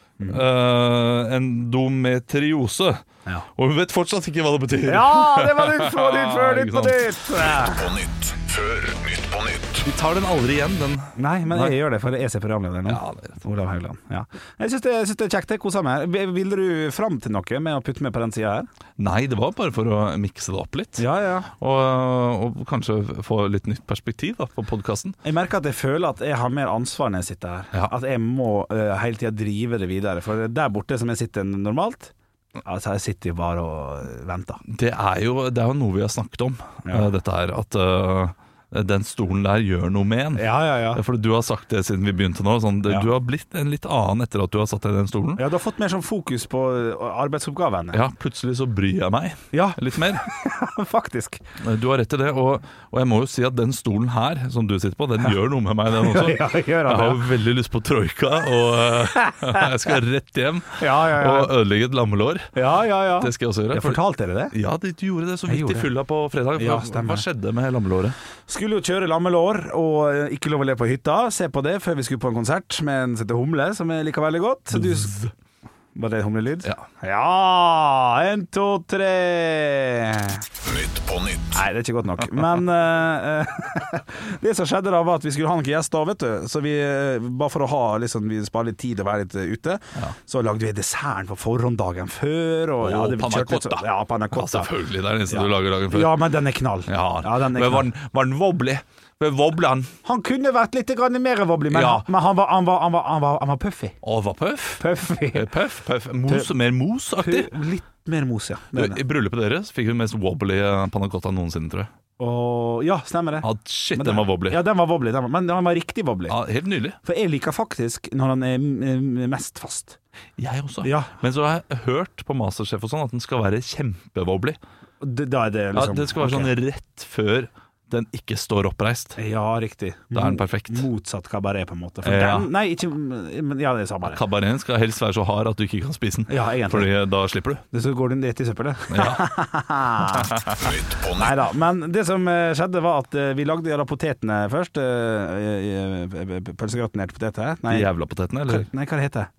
Mm. eh, endometriose. Ja. Og hun vet fortsatt ikke hva det betyr. Ja, det var nytt før nytt før nytt på nytt! På nytt. Før Nytt på nytt. Vi tar den aldri igjen, den. Nei, men jeg gjør det, for jeg er programleder nå. Ja, det er rett. Olav Haugland. Ja. Jeg syns det, jeg synes det er kjekt. Jeg koser meg. Vil- Vil du fram til noe med å putte med på den sida her? Nei, det var bare for å mikse det opp litt. Ja, ja. Og, eh, og kanskje få litt nytt perspektiv da, på podkasten. Jeg merker at jeg føler at jeg har mer ansvar når jeg sitter her. Ja. At jeg må eh, hele tida drive det videre. For der borte som jeg sitter normalt, altså jeg sitter jo bare og venter. Det er jo, det er jo noe vi har snakket om, Ja. eh, dette her. At eh, den stolen der gjør noe med en. Ja, ja, ja. For du har sagt det siden vi begynte nå. Sånn, Ja. Du har blitt en litt annen etter at du har satt deg i den stolen. Ja, Du har fått mer sånn fokus på eh, arbeidsoppgavene. Ja, plutselig så bryr jeg meg Ja, litt mer. Eh, faktisk. Du har rett i det, og, og jeg må jo si at den stolen her som du sitter på, den gjør noe med meg, den også. Ja, gjør Jeg han har det? jo veldig lyst på troika, og eh, jeg skal rett hjem Ja, ja, ja. og ødelegge et lammelår. Ja, ja, ja. Det skal jeg også gjøre. Jeg fortalte dere det? ja, de- du gjorde det så Jeg vidt gjorde i det. fylla på fredag. Ja, Hva, stemmer. hva skjedde med lammelåret? Skulle jo kjøre lammelår og eh, ikke lov å le på hytta. Se på det før vi skulle på en konsert med en sette humle, som jeg liker veldig godt. Du, var det humlelyd? Ja. Ja! En, to, tre Nytt på nytt. Nei, det er ikke godt nok. Men eh, eh, det som skjedde da, var at vi skulle ha noen gjester, vet du. Så vi, eh, bare for å ha liksom, vi spare litt tid og være litt eh, ute, så lagde vi desserten på forhånd dagen før. Og, Og det- vi panna kjørte litt så- cotta. Ja, panna Ja, cotta. selvfølgelig. Det er det eneste Ja. du lager dagen før. Ja, men den er knall. Ja, den er Men var knall. den, var den wobbly? Var Woblan? Han kunne vært litt grann mer wobbly, men, Ja. men han, var, han, var, han, var, han, var, han var puffy. Å, var puff? Puffy. Eh, Puff, puff. Mos, mer mos-aktig. Litt mer mos, ja. Du, I bryllupet deres fikk vi den mest wobbly eh, panna cotta noensinne, tror jeg. Og, ja, stemmer det. Ja, shit, Men den det- var wobbly. Ja, den var wobbly, den var, men han var riktig wobbly. Ja, helt nydelig. For jeg liker faktisk når han er mm, mest fast. Jeg også. Ja. Men så har jeg hørt på Masterchef og sånn at den skal være kjempewobbly. Og det- Da er det Ja, liksom det skal være ok. sånn rett før den ikke står oppreist. Ja, riktig. Da er den perfekt. Motsatt kabaret, på en måte. For Ja. den, nei, ikke men Ja, det er samme det. Kabareten skal helst være så hard at du ikke kan spise den. Ja, egentlig. Fordi da slipper du. Det så går den rett i søppelet. Ja. Nytt på nytt. Nei da. Men det som eh, skjedde, var at eh, vi lagde da potetene først. eh, eh, eh, Pølsegratinerte poteter. Nei, De jævla potetene, eller? nei, hva det heter det?